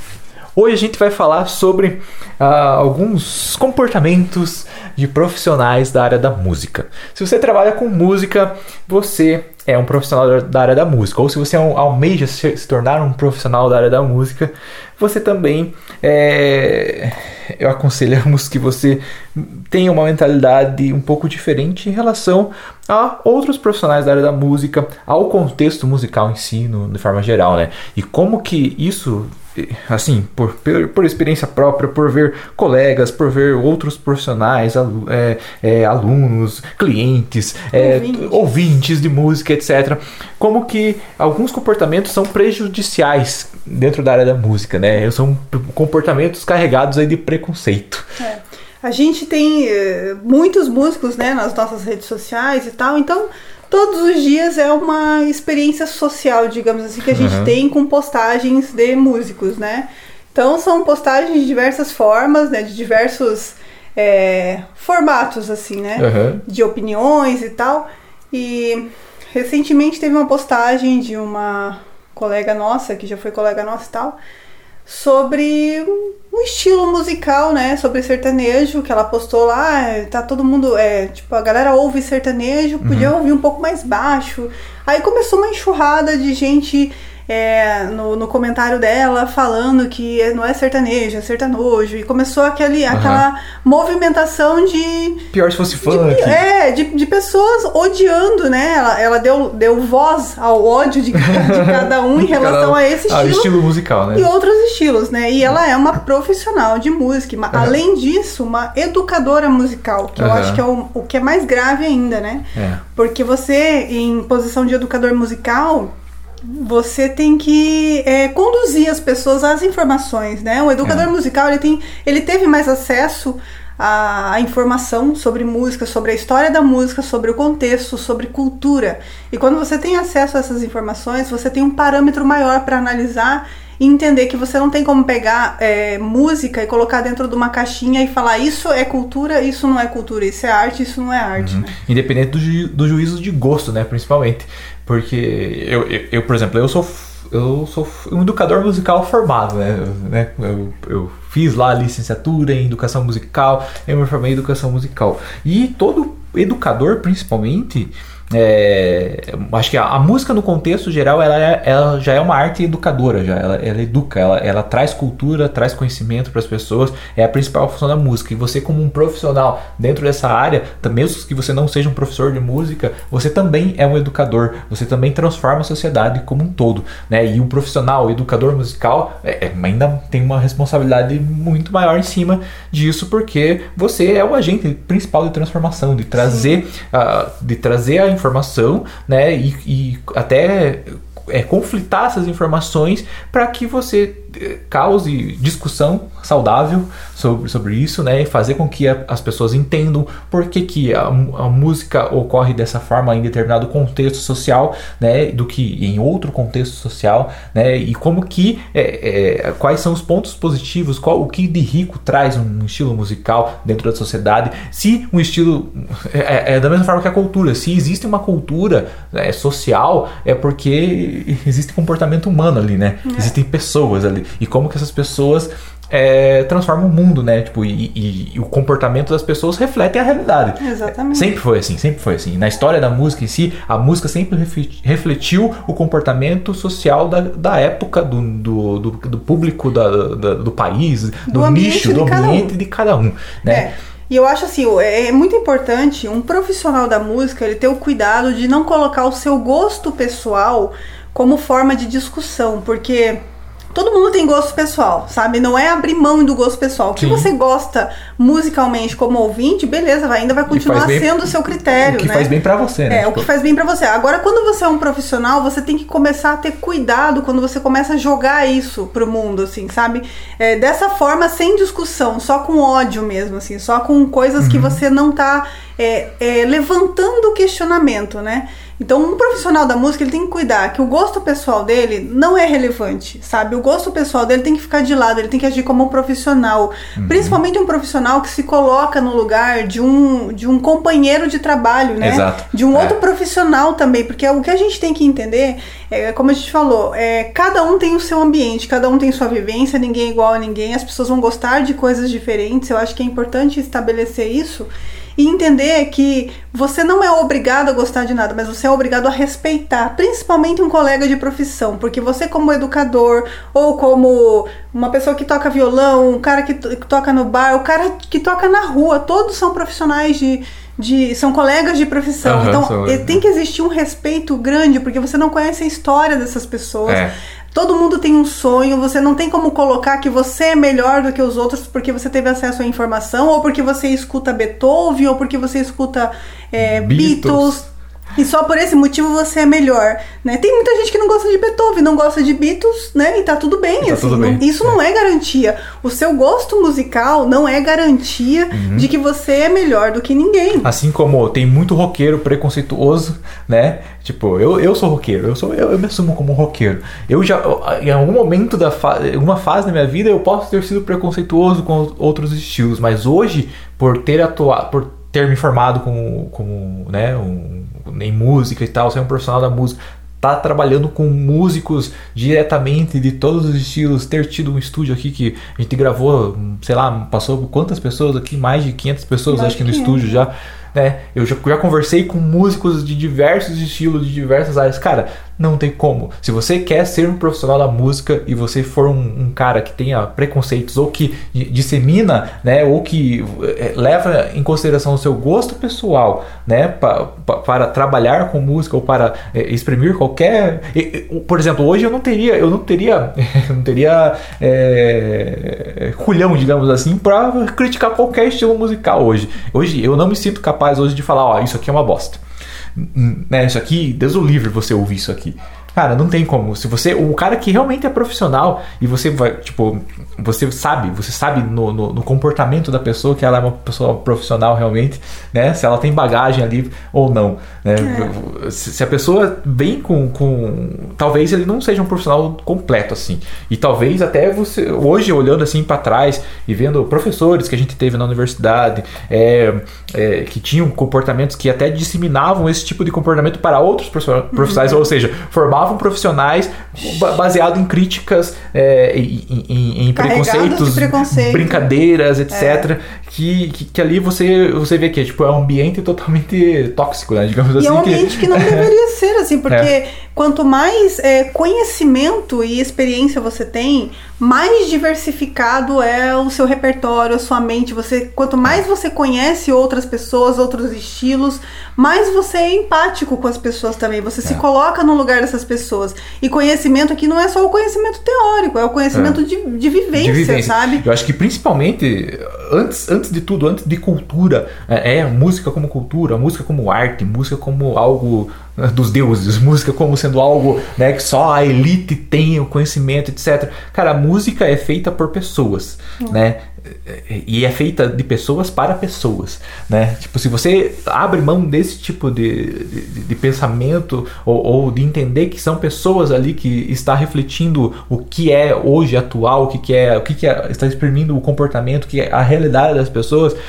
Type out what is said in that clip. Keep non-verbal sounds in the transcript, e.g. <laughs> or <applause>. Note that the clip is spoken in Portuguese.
Hoje a gente vai falar sobre uh, alguns comportamentos de profissionais da área da música. Se você trabalha com música, você é um profissional da área da música, ou se você almeja se tornar um profissional da área da música, você também é, eu aconselhamos que você tenha uma mentalidade um pouco diferente em relação a outros profissionais da área da música, ao contexto musical em si, no, de forma geral, né? E como que isso assim, por, por, experiência própria, por ver colegas, por ver outros profissionais, é, é, alunos, clientes, é, ouvintes de música, etc. Como que alguns comportamentos são prejudiciais dentro da área da música, né? São comportamentos carregados aí de preconceito. É. A gente tem uh, muitos músicos, né, nas nossas redes sociais e tal, então todos os dias é uma experiência social, digamos assim, que a gente uhum. tem com postagens de músicos, né? Então são postagens de diversas formas, né? De diversos é, formatos, assim, né? Uhum. De opiniões e tal. E recentemente teve uma postagem de uma colega nossa, que já foi colega nossa e tal, sobre estilo musical, né? Sobre sertanejo, que ela postou lá, tá todo mundo, é, tipo, a galera ouve sertanejo, podia uhum. ouvir um pouco mais baixo. Aí começou uma enxurrada de gente é, no, no comentário dela falando que não é sertanejo, é sertanojo. E começou aquele, uhum. aquela movimentação de. Pior se fosse funk. De, é, de, de pessoas odiando, né? Ela, ela deu, deu voz ao ódio de, de <laughs> cada um em relação a esse estilo. Ah, estilo musical, né? E outros estilos, né? E ela é uma profissional de música. Uhum. Além disso, uma educadora musical, que uhum. eu acho que é o, o que é mais grave ainda, né? É. Porque você, em posição de educador musical você tem que é, conduzir as pessoas às informações, né? O educador é. musical ele tem, ele teve mais acesso à, à, informação sobre música, sobre a história da música, sobre o contexto, sobre cultura. E quando você tem acesso a essas informações, você tem um parâmetro maior para analisar e entender que você não tem como pegar é, música e colocar dentro de uma caixinha e falar isso é cultura, isso não é cultura, isso é arte, isso não é arte. Uhum. Né? Independente do, ju do juízo de gosto, né? Principalmente. Porque eu, eu, eu, por exemplo, eu sou eu sou um educador musical formado, né? né? Eu, eu, fiz lá a licenciatura em educação musical, eu me formei em educação musical. E todo educador, principalmente, é, acho que a, a, música no contexto geral ela, é, ela, já é uma arte educadora já. Ela, ela educa ela, ela traz cultura traz conhecimento para as pessoas é a principal função da música. E você como um profissional dentro dessa área mesmo que você não seja um professor de música você também é um educador. Você também transforma a sociedade como um todo né? E um profissional o educador musical é, é ainda tem uma responsabilidade muito maior em cima disso porque você é o agente principal de transformação de trazer uh, de trazer a informação, né? E, e até é, conflitar essas informações para que você cause discussão saudável sobre, sobre isso, né? E fazer com que a, as pessoas entendam por que, que a, a, música ocorre dessa forma em determinado contexto social, né? Do que em outro contexto social, né? E como que é, é, quais são os pontos positivos, qual o que de rico traz um estilo musical dentro da sociedade, se um estilo é, é da mesma forma que a cultura, se existe uma cultura né, social é porque existe comportamento humano ali, né? É. Existem pessoas ali e como que essas pessoas é, transforma o mundo, né? Tipo, e, e, e, o comportamento das pessoas refletem a realidade. Exatamente. Sempre foi assim, sempre foi assim. Na história da música em si, a música sempre refletiu o comportamento social da, da época, do, do, do, do público, da, da, do país, do, do nicho, do ambiente um. de cada um, né? É. E eu acho assim, é, é muito importante um profissional da música ele ter o cuidado de não colocar o seu gosto pessoal como forma de discussão, porque Todo mundo tem gosto pessoal, sabe? Não é abrir mão do gosto pessoal. O que Sim. você gosta musicalmente como ouvinte, beleza, vai, ainda vai continuar bem, sendo o seu critério. O que né? faz bem para você, né? É, tipo... o que faz bem para você. Agora, quando você é um profissional, você tem que começar a ter cuidado quando você começa a jogar isso pro mundo, assim, sabe? É, dessa forma, sem discussão, só com ódio mesmo, assim, só com coisas uhum. que você não tá é, é, levantando o questionamento, né? Então, um profissional da música, ele tem que cuidar que o gosto pessoal dele não é relevante, sabe? O gosto pessoal dele tem que ficar de lado, ele tem que agir como um profissional. Uhum. Principalmente um profissional que se coloca no lugar de um, de um companheiro de trabalho, né? Exato. De um é. outro profissional também, porque o que a gente tem que entender, é, como a gente falou, é, cada um tem o seu ambiente, cada um tem sua vivência, ninguém é igual a ninguém, as pessoas vão gostar de coisas diferentes, eu acho que é importante estabelecer isso e entender que você não é obrigado a gostar de nada, mas você é obrigado a respeitar, principalmente um colega de profissão, porque você como educador ou como uma pessoa que toca violão, um cara que, que toca no bar, o cara que toca na rua, todos são profissionais de, de são colegas de profissão. Uhum, então, tem que existir um respeito grande, porque você não conhece a história dessas pessoas. É. Todo mundo tem um sonho, você não tem como colocar que você é melhor do que os outros porque você teve acesso à informação, ou porque você escuta Beethoven, ou porque você escuta é, Beatles. Beatles. E só por esse motivo você é melhor, né? Tem muita gente que não gosta de Beethoven, não gosta de Beatles, né? E tá tudo bem, tá assim. Tudo bem. Não, isso é. não é garantia. O seu gosto musical não é garantia uhum. de que você é melhor do que ninguém. Assim como tem muito roqueiro preconceituoso, né? Tipo, eu, eu sou roqueiro, eu, sou, eu, eu me assumo como roqueiro. Eu já, em algum momento da fase, alguma fase da minha vida, eu posso ter sido preconceituoso com outros estilos, mas hoje, por ter atuado, por ter me formado como, como né, um, em música e tal, ser um profissional da música, tá trabalhando com músicos diretamente de todos os estilos, ter tido um estúdio aqui que a gente gravou, sei lá, passou quantas pessoas aqui, mais de 500 pessoas Mais acho que no estúdio já né? Eu já, já conversei com músicos de diversos estilos, de diversas áreas. Cara, não tem como. Se você quer ser um profissional da música e você for um, um cara que tenha preconceitos ou que dissemina, né, ou que é, leva em consideração o seu gosto pessoal, né, pa, pa, para trabalhar com música ou para é, exprimir qualquer, por exemplo, hoje eu não teria, eu não teria, <laughs> eu não teria é, culhão, digamos assim, para criticar qualquer estilo musical hoje. Hoje eu não me sinto capaz hoje de falar, ó, isso aqui é uma bosta né, isso aqui, Deus o livre você ouvir isso aqui. Cara, não tem como. Se você. O cara que realmente é profissional e você vai, tipo, você sabe, você sabe no, no, no, comportamento da pessoa que ela é uma pessoa profissional realmente, né? Se ela tem bagagem ali ou não. Né? É. Se, a pessoa vem com, com. Talvez ele não seja um profissional completo, assim. E talvez até você. Hoje, olhando assim para trás e vendo professores que a gente teve na universidade, é, é, que tinham comportamentos que até disseminavam esse tipo de comportamento para outros profissionais, uhum. ou seja, formavam formavam profissionais baseado em críticas, é, em, em, em preconceitos, brincadeiras, etc. É. Que, que, que, ali você, você vê que tipo, é um ambiente totalmente tóxico, né? Digamos e assim. é um assim, ambiente que, que não deveria ser assim, <laughs> porque é. Quanto mais é, conhecimento e experiência você tem, mais diversificado é o seu repertório, a sua mente. Você, quanto mais você conhece outras pessoas, outros estilos, mais você é empático com as pessoas também. Você é. se coloca no lugar dessas pessoas. E conhecimento aqui não é só o conhecimento teórico, é o conhecimento é. de, de, vivência, de, vivência, sabe? Eu acho que principalmente, antes, antes de tudo, antes de cultura, é, é música como cultura, música como arte, música como algo dos deuses, <laughs> música como sendo algo né, que só a elite tem o conhecimento, etc. Cara, a música é feita por pessoas, uhum. né? E é feita de pessoas para pessoas, né? Tipo, se você abre mão desse tipo de, de, de pensamento ou, ou, de entender que são pessoas ali que está refletindo o que é hoje atual, o que, que é, o que, que é, está exprimindo o comportamento, que é a realidade das pessoas,